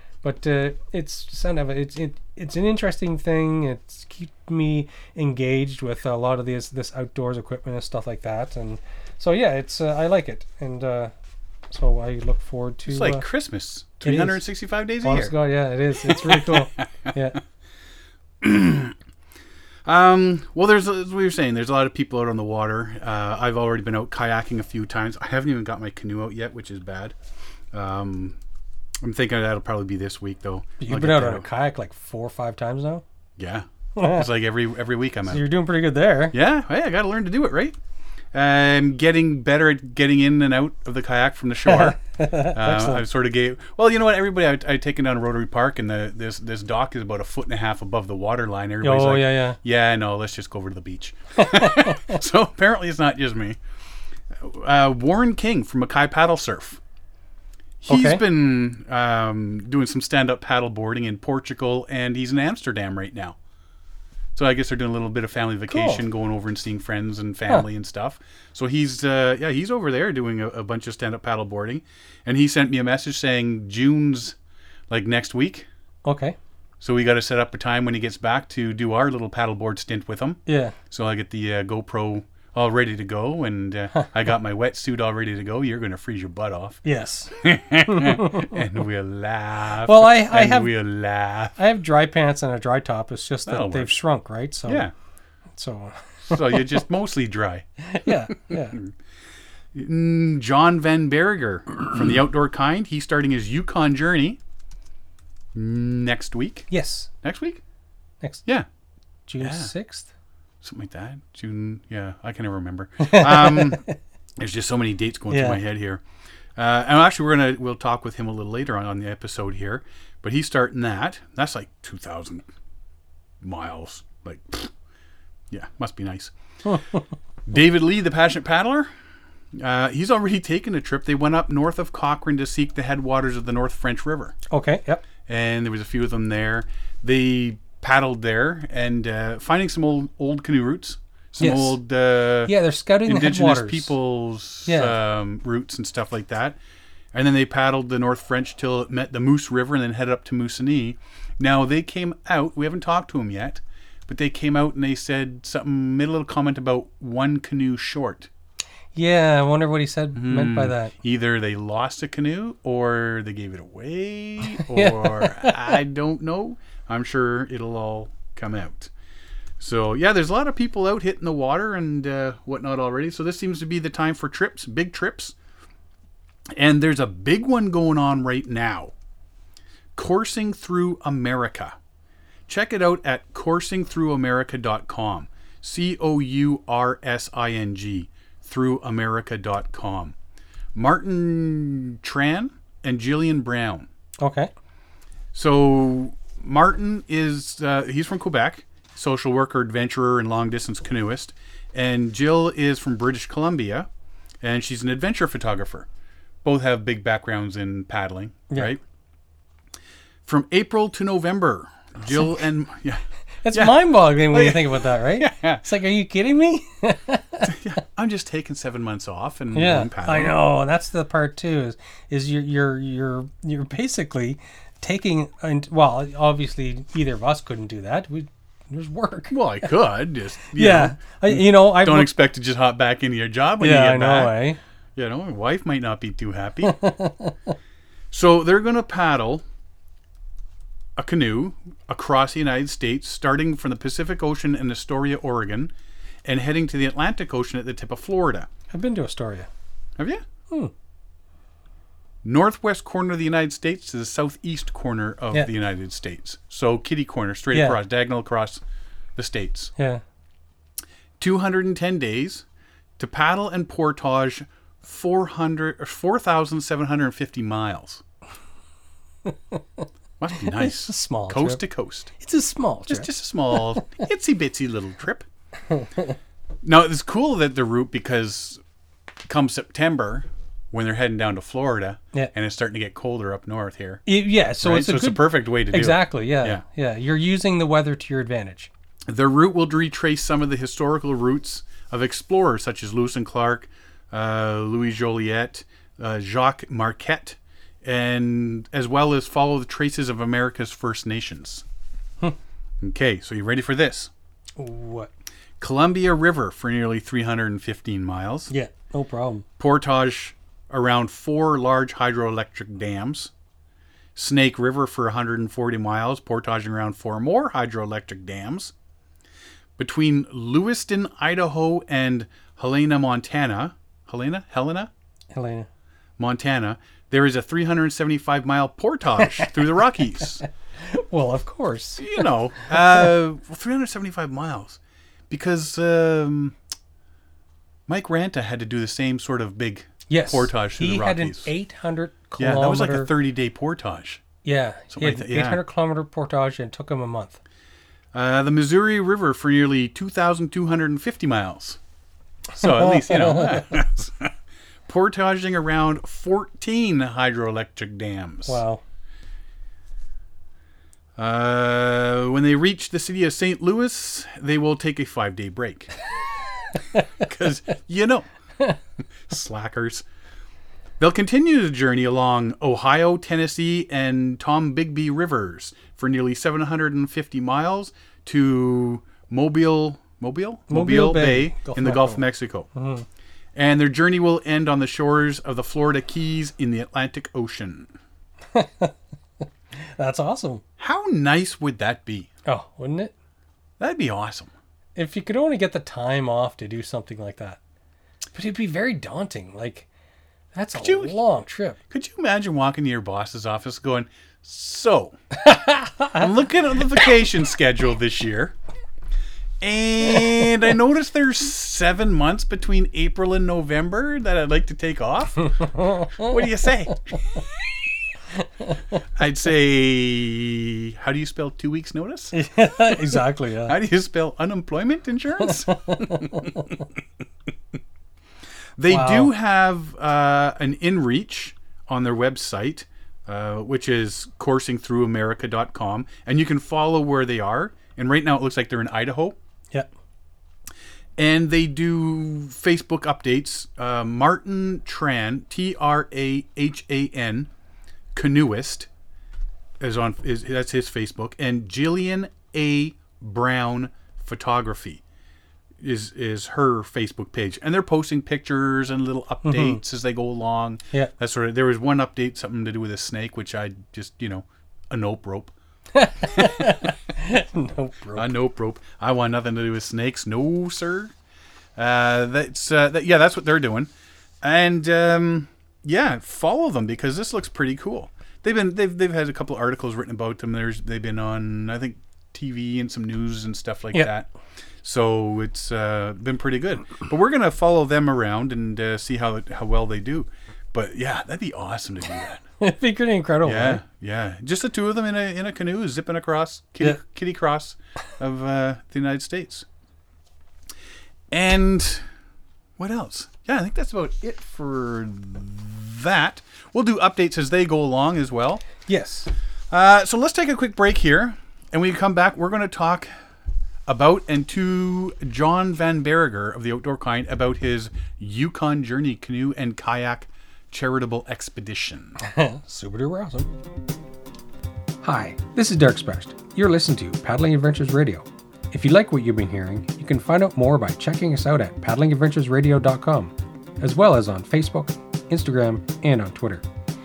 but uh, it's kind of a, it's it, it's an interesting thing. It's keep me engaged with a lot of this this outdoors equipment and stuff like that. And so yeah, it's uh, I like it, and uh, so I look forward to. It's uh, like Christmas, it is. 365 days a honest year. to God, yeah, it is. It's really cool. yeah, Um, well, there's as we were saying, there's a lot of people out on the water. Uh, I've already been out kayaking a few times. I haven't even got my canoe out yet, which is bad. Um, I'm thinking that'll probably be this week though. I'll you've been get out that on a kayak like four or five times now. Yeah, it's like every every week I'm So out. you're doing pretty good there. Yeah, hey, I got to learn to do it right. I'm getting better at getting in and out of the kayak from the shore. uh, I've sort of gave well, you know what? Everybody, I, I taken down to Rotary Park, and the this this dock is about a foot and a half above the water line. Everybody's oh like, yeah, yeah. yeah, no, let's just go over to the beach. so apparently it's not just me. Uh, Warren King from Mackay Paddle Surf. He's Okay. been um, doing some stand-up paddle boarding in Portugal, and he's in Amsterdam right now. So I guess they're doing a little bit of family vacation, going over and seeing friends and family and stuff. So he's uh, yeah, he's over there doing a, a bunch of stand-up paddle boarding, and he sent me a message saying June's like next week. Okay, So we got to set up a time when he gets back to do our little paddleboard stint with him. yeah. So I get the uh, GoPro all ready to go, and uh, I got my wetsuit all ready to go. You're going to freeze your butt off, Yes, and we'll laugh. Well, I- I and have- We'll laugh. I have dry pants and a dry top. It's just that That'll they've work. shrunk, right? So Oh, Yeah. so So you're just mostly dry. yeah, yeah. Mm, John Van Berger from the Outdoor Kind. He's starting his Yukon journey next week. yes, Next week? next Yeah. June sixth. something like that. June, yeah, I can never remember. Um, there's just so many dates going Yeah. through my head here. Uh, and actually, we're gonna we'll talk with him a little later on on the episode here. But he's starting that. That's like two thousand miles. Like, pfft. yeah, must be nice. David Lee, the passionate paddler. Uh, he's already taken a trip. They went up north of Cochrane to seek the headwaters of the North French River Okay. Yep. and there was a few of them there. They paddled there and uh, finding some old old canoe routes, some Yes. old uh, Yeah, they're scouting the indigenous headwaters. peoples Yeah. um, routes and stuff like that. And then they paddled the North French till it met the Moose River and then headed up to Moosonee. Now they came out. We haven't talked to them yet, but they came out and they said something made a little comment about one canoe short. Yeah, I wonder what he said meant Hmm. by that. Either they lost a canoe or they gave it away, or I don't know. I'm sure it'll all come out. So, yeah, there's a lot of people out hitting the water and uh, whatnot already. So, this seems to be the time for trips, big trips. And there's a big one going on right now Coursing Through America. Check it out at coursingthroughamerica.com. C O U R S I N G, throughamerica.com. Martin Tran and Jillian Brown. Okay. So Martin is uh, he's from Quebec, social worker, adventurer, and long distance canoeist, and Jill is from British Columbia, and she's an adventure photographer. Both have big backgrounds in paddling, right? From April to November, Jill and yeah, It's mind boggling when you think about that, right? It's like, are you kidding me? I'm just taking seven months off and yeah. going paddling. I know. and That's the part too, is is you're you're you're you're basically taking and well, obviously either of us couldn't do that. We there's work. Well, I could just you yeah. know, I, you know, I don't expect to just hop back into your job when Yeah, you I get know, back. eh? You know, my wife might not be too happy. so they're going to paddle a canoe across the United States, starting from the Pacific Ocean in Astoria, Oregon, and heading to the Atlantic Ocean at the tip of Florida. I've been to Astoria. Have you? Hmm. Northwest corner of the United States to the southeast corner of Yeah. the United States. So kitty corner, straight Yeah. across, diagonal across the states. Yeah. 210 days to paddle and portage 400 or 4,750 miles. Must be nice. a small coast trip. to coast. It's a small trip. Just just a small itsy bitsy little trip. now it's cool that the route because come September when they're heading down to Florida Yeah. and it's starting to get colder up north here. Y- yeah, so right? it's so a it's a good. perfect way to do it. exactly. Yeah, Yeah. yeah. You're using the weather to your advantage. The route will retrace some of the historical routes of explorers such as Lewis and Clark, uh, Louis Joliet, uh, Jacques Marquette, and as well as follow the traces of America's First Nations. Okay, so you ready for this? What? Columbia River for nearly 315 miles, Yeah. No problem. portage around four large hydroelectric dams, Snake River for 140 miles, portaging around four more hydroelectric dams. Between Lewiston, Idaho and Helena, Montana, Helena, Helena, Helena. Montana, there is a 375 mile portage through the Rockies. Well, of course. You know, uh, 375 miles because um, Mike Ranta had to do the same sort of big Yes. portage through he the had an Rockies. 800 yeah, kilometer. that was like a 30 day portage. Yeah. He like had that, yeah. 800 kilometer portage and it took him a month. Uh, the Missouri River for nearly 2,250 miles. So at least, you know, portaging around 14 hydroelectric dams. Wow. Uh, when they reach the city of St. Louis, they will take a five day break. Because, you know, slackers. They'll continue the journey along Ohio, Tennessee, and Tom Bigby rivers for nearly 750 miles to Mobile, Mobile, Mobile, Bay, Bay, Gulf in the of Gulf of Mexico. And their journey will end on the shores of the Florida Keys in the Atlantic Ocean. That's awesome. How nice would that be? Oh, wouldn't it? That'd be awesome. If you could only get the time off to do something like that. But it'd be very daunting. Like, that's a you- long trip. Could you imagine walking to your boss's office going, So, I'm looking at the vacation schedule this year, and I noticed there's seven months between April and November that I'd like to take off. What do you say? I'd say, How do you spell two weeks' notice? exactly. Yeah. How do you spell unemployment insurance? they do have uh, an inReach on their website, uh, which is coursingthroughamerica.com, and you can follow where they are. And right now, it looks like they're in Idaho, yeah. and they do Facebook updates. Uh, Martin Tran, T R A H A N, canoeist, is on. Is, that's his Facebook, and Jillian A Brown Photography is is her Facebook page, and they're posting pictures and little updates as they go along. Yeah. that sort of. There was one update, something to do with a snake, which I just you know, a nope rope. No, bro. A Uh, nope rope. I want nothing to do with snakes. No, sir. Uh, that's uh, that, yeah, that's what they're doing, and um, yeah, follow them because this looks pretty cool. They've been they've they've had a couple articles written about them. There's they've been on I think TV and some news and stuff like Yep. that. So it's uh, been pretty good. But we're gonna follow them around and uh, see how how well they do. But yeah, that'd be awesome to do that. It'd be pretty incredible. Yeah, right? yeah. Just the two of them in a in a canoe zipping across kitty, Yeah. kitty cross of uh, the United States. And what else? Yeah, I think that's about it for that. We'll do updates as they go along as well. Yes. Uh, so let's take a quick break here, and when we come back, we're going to talk about and to John Van Berger of the Outdoor Kind about his Yukon Journey canoe and kayak charitable expedition. Super duper awesome. Hi, this is Derek Sprest. You're listening to Paddling Adventures Radio. If you like what you've been hearing, you can find out more by checking us out at paddlingadventuresradio.com, as well as on Facebook, Instagram, and on Twitter.